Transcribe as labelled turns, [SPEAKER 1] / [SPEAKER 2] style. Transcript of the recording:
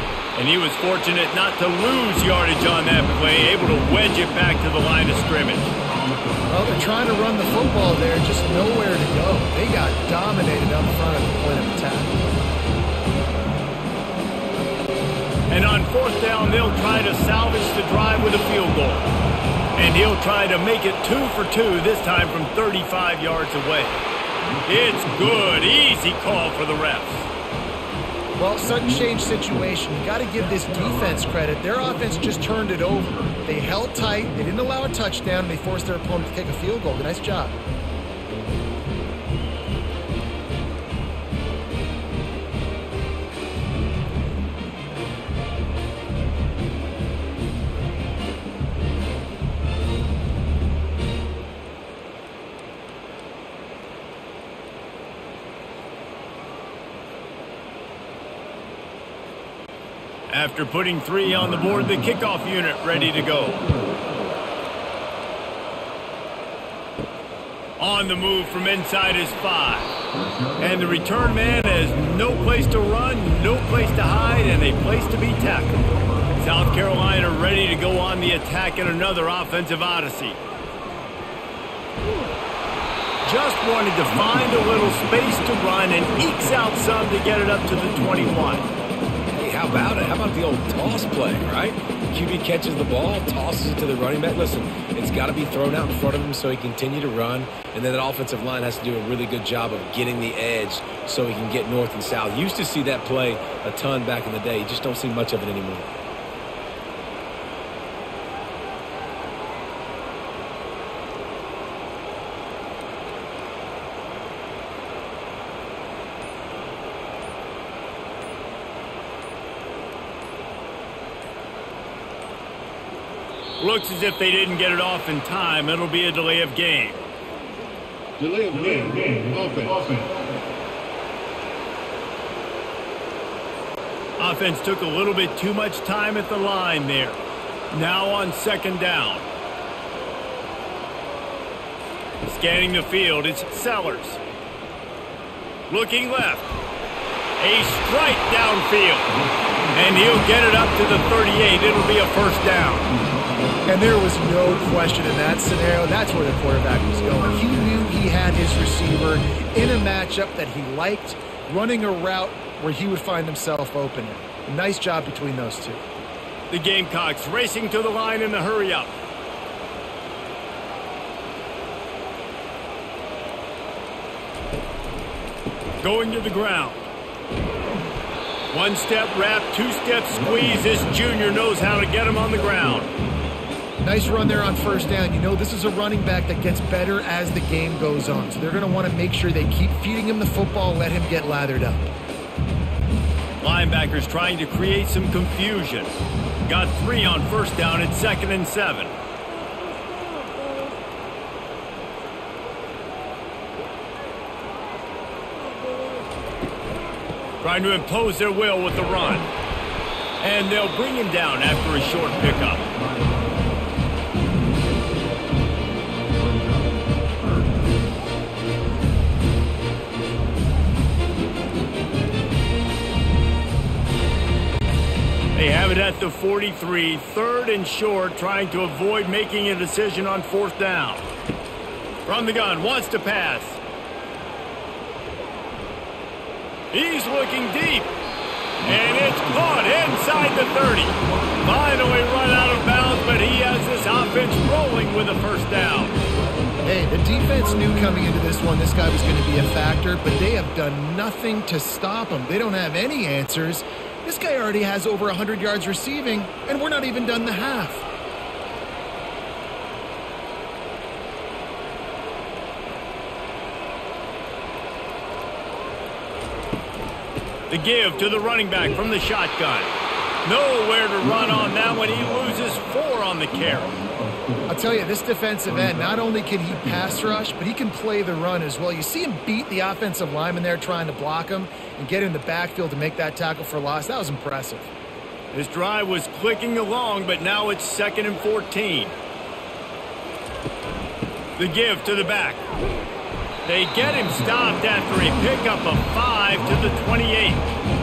[SPEAKER 1] And he was fortunate not to lose yardage on that play, able to wedge it back to the line of scrimmage.
[SPEAKER 2] Well, they're trying to run the football there, just nowhere to go. They got dominated up front at the point of attack.
[SPEAKER 1] And on fourth down, they'll try to salvage the drive with a field goal. And he'll try to make it two for two, this time from 35 yards away. It's good. Easy call for the refs.
[SPEAKER 2] Well, sudden change situation. You got to give this defense credit. Their offense just turned it over. They held tight. They didn't allow a touchdown. And they forced their opponent to kick a field goal. Nice job.
[SPEAKER 1] After putting three on the board, the kickoff unit ready to go. On the move from inside is five. And the return man has no place to run, no place to hide, and a place to be tackled. South Carolina ready to go on the attack in another offensive odyssey. Just wanted to find a little space to run and ekes out some to get it up to the 21.
[SPEAKER 3] How about it? How about the old toss play, right? QB catches the ball, tosses it to the running back. Listen, it's got to be thrown out in front of him so he can continue to run. And then that offensive line has to do a really good job of getting the edge so he can get north and south. Used to see that play a ton back in the day. You just don't see much of it anymore.
[SPEAKER 1] Looks as if they didn't get it off in time. It'll be a delay of game.
[SPEAKER 4] Delay of game. Offense.
[SPEAKER 1] Offense took a little bit too much time at the line there. Now on second down. Scanning the field, it's Sellers. Looking left. A strike downfield. And he'll get it up to the 38. It'll be a first down.
[SPEAKER 2] And there was no question in that scenario. That's where the quarterback was going. He knew he had his receiver in a matchup that he liked, running a route where he would find himself open. Nice job between those two.
[SPEAKER 1] The Gamecocks racing to the line in the hurry up. Going to the ground. One step wrap, two step squeeze. This junior knows how to get him on the ground.
[SPEAKER 2] Nice run there on first down. You know, this is a running back that gets better as the game goes on. So they're going to want to make sure they keep feeding him the football, let him get lathered up.
[SPEAKER 1] Linebackers trying to create some confusion. Got three on first down at second and seven. Trying to impose their will with the run. And they'll bring him down after a short pickup. They have it at the 43, third and short, trying to avoid making a decision on fourth down. From the gun, wants to pass. He's looking deep. And it's caught inside the 30. Finally run out of bounds, but he has this offense rolling with a first down.
[SPEAKER 2] Hey, the defense knew coming into this one this guy was going to be a factor, but they have done nothing to stop him. They don't have any answers. This guy already has over 100 yards receiving, and we're not even done the half.
[SPEAKER 1] The give to the running back from the shotgun. Nowhere to run on that one. He loses four on the carry.
[SPEAKER 2] I'll tell you, this defensive end, not only can he pass rush, but he can play the run as well. You see him beat the offensive lineman there trying to block him and get in the backfield to make that tackle for loss. That was impressive.
[SPEAKER 1] This drive was clicking along, but now it's second and 14. The give to the back. They get him stopped after a pickup of five to the 28.